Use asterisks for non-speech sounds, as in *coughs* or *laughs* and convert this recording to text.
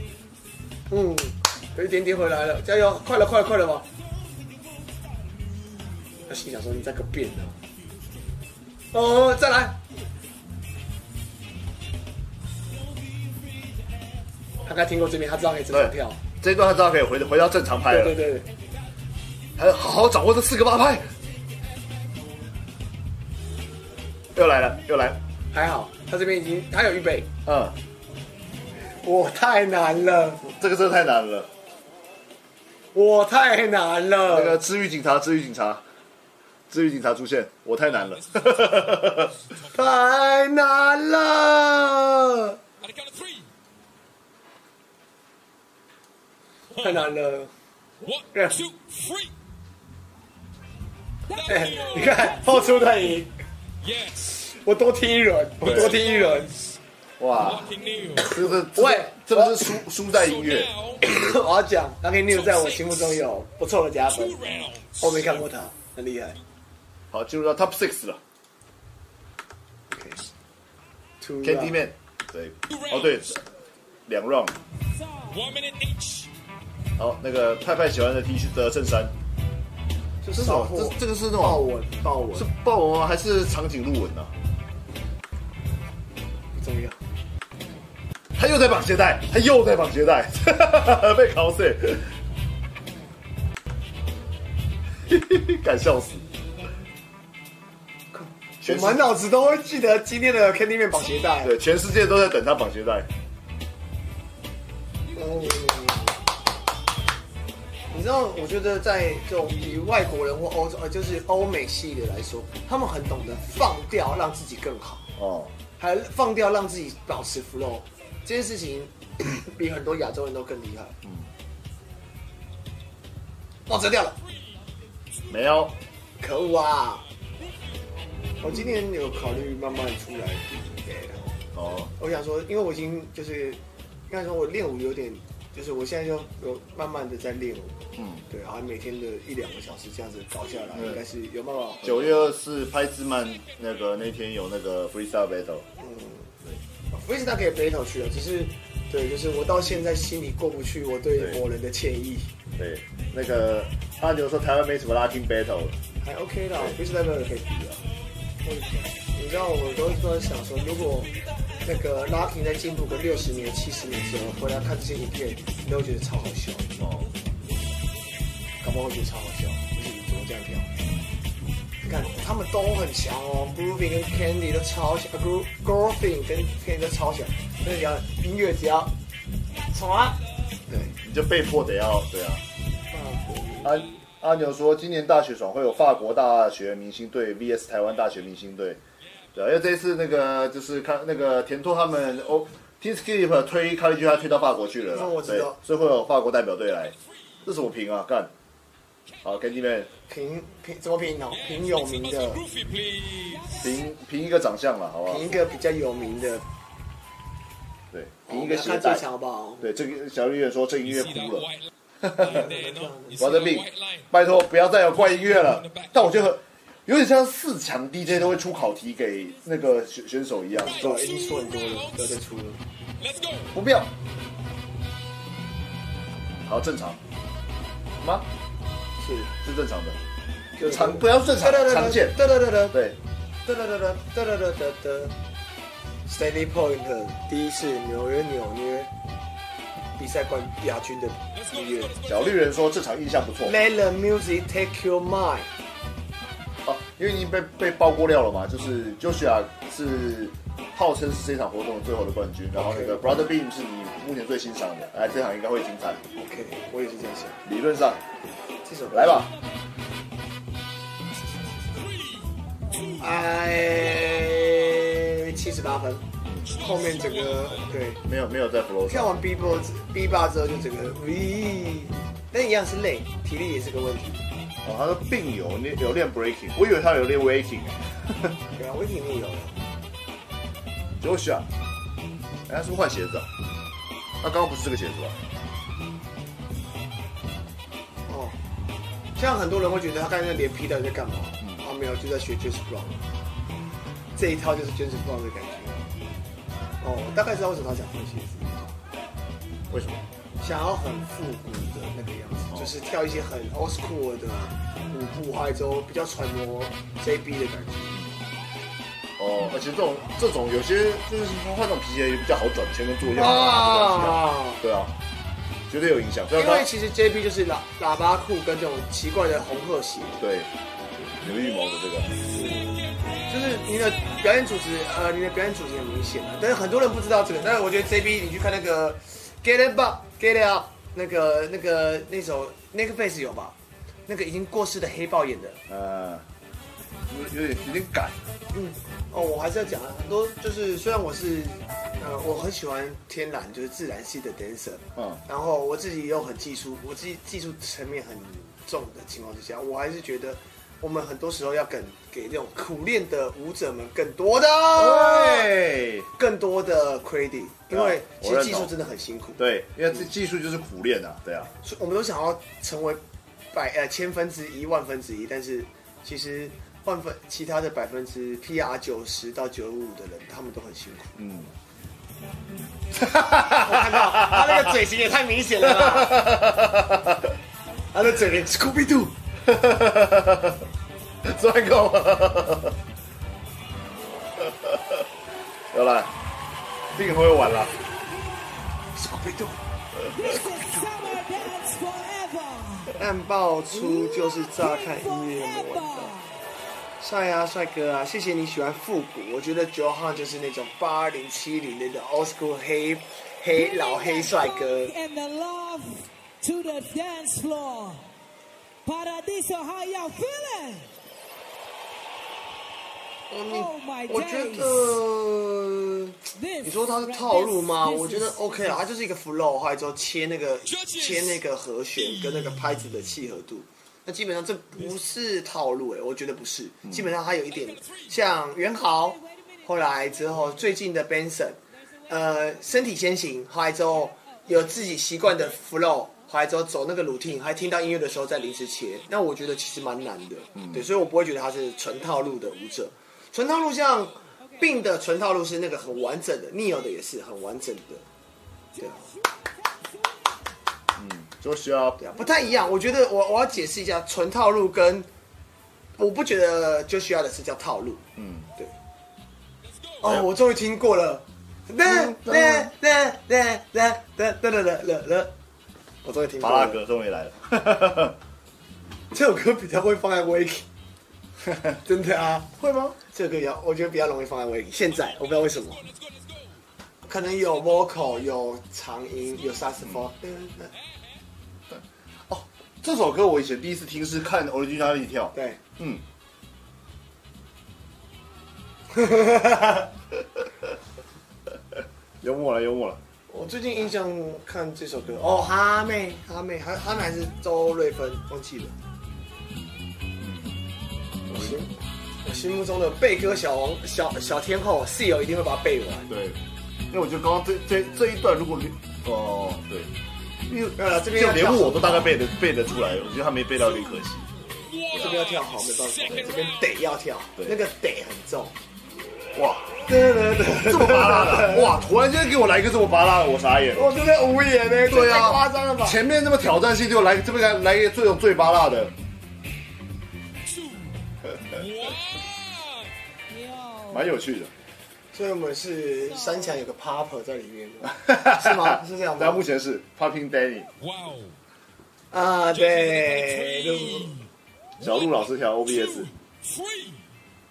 嗯，有一点点回来了，加油，快了，快了，快了吧。他心想说：“你在个变呢。”哦，再来。他刚听过这边，他知道可以怎么跳。这一段他知道可以回回到正常拍对对了，对对。还好好掌握这四个八拍。又来了，又来了，还好，他这边已经他有预备。嗯，我太难了，这个真的太难了。我太难了。那个治愈警察，治愈警察，治愈警察出现，我太 *laughs* 难了。太难了， On the count of three. 太难了。 One, Yeah. two, three. 哎 Daniel. 你看后出的赢， Yes. 我多踢一轮，我多踢一轮。哇， Locking Neal. 这个喂这个是输输在 So 音乐， now, 我要讲 l u c k New 在我心目中有不错的加分 two，rounds. 我没看过他，很厉害。好，进入到 Top Six 了 Two ，Candy round Man，对，哦对，两 round。 One minute each. 好，那个派派喜欢的 T 恤的衬衫，就这是是什么？这这个是那豹种纹，豹纹是豹纹吗？还是长颈鹿纹呢、啊？怎么样？他又在绑鞋带，他又在绑鞋带， *laughs* 被考碎， *laughs* 敢笑死！全我世满脑子都会记得今天的 Candy Man 绑鞋带。对，全世界都在等他绑鞋带。哦你知道，我觉得在这种以外国人或欧洲，呃，就是欧美系的来说，他们很懂得放掉，让自己更好，哦，还放掉让自己保持 flow，这件事情 *coughs* 比很多亚洲人都更厉害。嗯，哦，折掉了，没有，可恶啊！我今年有考虑慢慢出来比耶哦，我想说，因为我已经就是，应该说我练舞有点就是我现在就有慢慢的在练舞，嗯，对，然后每天的一两个小时这样子搞下来，嗯应该是有办法。九月二四拍兹曼那个那天有那个 freestyle battle，我一直大可以 battle 去啊了，只是对，就是我到现在心里过不去我对对某人的歉意，对，那个阿牛说台湾没什么 locking battle，还 OK 啦，不是代表可以比啊。我你知道，我都都在想说，如果那个拉平在进步个六十年、七十年之后，回来看这些影片，你都会觉得超好笑，哦，搞不好会觉得超好笑，就是你怎么这样跳？你看他们都很强哦，Groovy 跟 Candy 都超强，Gro g r o v i n 跟 Candy 都超强。那你讲音乐只要从啊，对，你就被迫得要对啊。啊阿阿牛说，今年大雪爽会有法国大学明星队 VS 台湾大学明星队，对啊，因为这一次那个就是看那个田拓他们哦 t e a s k i p 推开局他推到法国去了啦，哦我知对道，所以会有法国代表队来，这什么评啊？干，好，跟你们评评怎么评哦？评有名的， Groovy, please. 评评一个长相了，好不好评一？个比较有名的，对，我评一们个来鞋看这带一。场好不好？对，这个小绿人说这音 You 乐 see that 哭了， white *laughs* line there, no? You see 王 that 德斌 white line?，拜托不要再有怪音乐了。但我觉得有点像四强 DJ 都会出考题给那个选选手一样，对，已经出很多了，不要再出了。 Let's go. 不必要。好，正常吗？是，是正常的，就常不要正常常见。哒哒哒哒对，哒哒哒哒哒哒哒哒哒。Stanley Point 第一次纽约纽约比赛冠亚军的 Let's go. 音乐 Let's go. Let's go. 小绿人说这场印象不错，Let the music take your mind。啊，因为已经被被爆过料了嘛，就是 Joshua 是号称是这场活动最后的冠军，然后那个 Brother Beam 是你目前最欣赏的，哎，这场应该会精彩， OK，我也是这样想。理论上这首歌来吧。哎，七十八分，后面整个对，没有没有在 flow 跳上，完 B 波 B 八之后就整个咦，但一样是累，体力也是个问题。哦，他说并有练有练 breaking，我以为他有练 waking， *laughs* 对啊，我体力有了， j o s h u a 哎，他是不是换鞋子啊？他刚刚不是这个鞋子吧？哦，像很多人会觉得他刚才那脸皮到底在干嘛？啊，没有，就在学 James Brown，这一套就是 James Brown 的感觉。哦，我大概知道为什么他想换鞋子。为什么？想要很复古的那个样子，就是跳一些很 old school 的舞步，还有就比较揣摩 JB 的感觉。哦，而且这种这种有些就是说换这种皮鞋也比较好转，前跟作用啊，对啊，绝对有影响。虽然因为他其实 JB 就是喇喇叭裤跟这种奇怪的红褐鞋，对有预谋的这个，就是你的表演组织，呃，你的表演组织很明显啊，但是很多人不知道这个。但是我觉得 JB，你去看那个 Get It Up Get It Up 那个那个那首那个 Face 有吧？那个已经过世的黑豹演的，呃，有有点有点赶，嗯，哦，我还是要讲啊，很多就是虽然我是，呃，我很喜欢天然就是自然系的 dancer，嗯，然后我自己又很技术，我自己技术层面很重的情况之下，我还是觉得我们很多时候要更给这种苦练的舞者们更多的、啊对更多的 credit，因为其我实认同技术真的很辛苦，对，因为这技术就是苦练啊，对啊，所以我们都想要成为百呃千分之一、万分之一，但是其实万分其他的百分之 PR 九十到九五的人，他们都很辛苦。嗯， *laughs* 我看到他那个嘴型也太明显了吧，他的嘴脸 Scooby Doo。 *laughs* 算够了，有了，这个会玩了。 Scooby Doo， This is summer dance forever. 暗爆出就是乍看音乐魔王道。帅啊，帅哥啊！谢谢你喜欢复古，我觉得九号就是那种八零七零那种 old school 黑黑老黑帅哥。 And the love to the dance floor. Paradiso, how y'all feeling? 哦 Oh my 你我觉 days. 得。 This, 你说它是套路吗？ this 我觉得 is- OK 啦，它就是一个 flow，后来之后切那个切那个和弦跟那个拍子的契合度。那基本上这不是套路哎、我觉得不是。基本上它有一点像元豪，后来之后最近的 Benson，呃，身体先行，后来之后有自己习惯的 flow，还走走那个 routine，还听到音乐的时候再临时切，那我觉得其实蛮难的。对，所以我不会觉得他是纯套路的舞者。纯套路像病的纯套路是那个很完整的，Neo 的也是很完整的。对啊，就需要对啊，不太一样。我觉得我我要解释一下，纯套路跟我不觉得就需要的是叫套路。嗯，对。哎哦，我终于听过了。嗯哒哒哒哒哒哒哒哒哒哒，我终于听过巴拉了。格终于来了，这首歌比较会放在 *laughs* Wake，真的啊？会吗？这首歌比较，我觉得比较容易放在 Wake。现在我不知道为什么， Let's go, let's go. 可能有 vocal，有长音，有萨克斯风。这首歌我以前第一次听是看 Originality 跳，对，嗯， *laughs* 幽默了，幽默了。我最近印象看这首歌嗯哦，哈妹，哈妹，哈哈妹还是周瑞芬，忘记了。我心我心目中的背歌小王小小天后室友一定会把它背完。对，因为我觉得刚刚这这这一段如果连哦对，因为呃，这边就要连跳我都大概背得背得出来，我觉得他没背到有点可惜。这边要跳好，没办法，这边得要跳，对那个得很重。哇，这这么拔辣 *laughs* 的， *laughs* 哇！突然间给我来一个这么拔辣的，我傻眼。我真的无言呢、对这啊，太夸张了吧？前面那么挑战性，就来这边来来一个这种最拔辣的， Two, one. 哦蛮有趣的。所以我们是三强有个 popper 在里面的，是吗？是这 *laughs* 样那吗目？前是 Popping Danny， Wow. 啊，对，就是对，小鹿老师调 Two, OBS， three.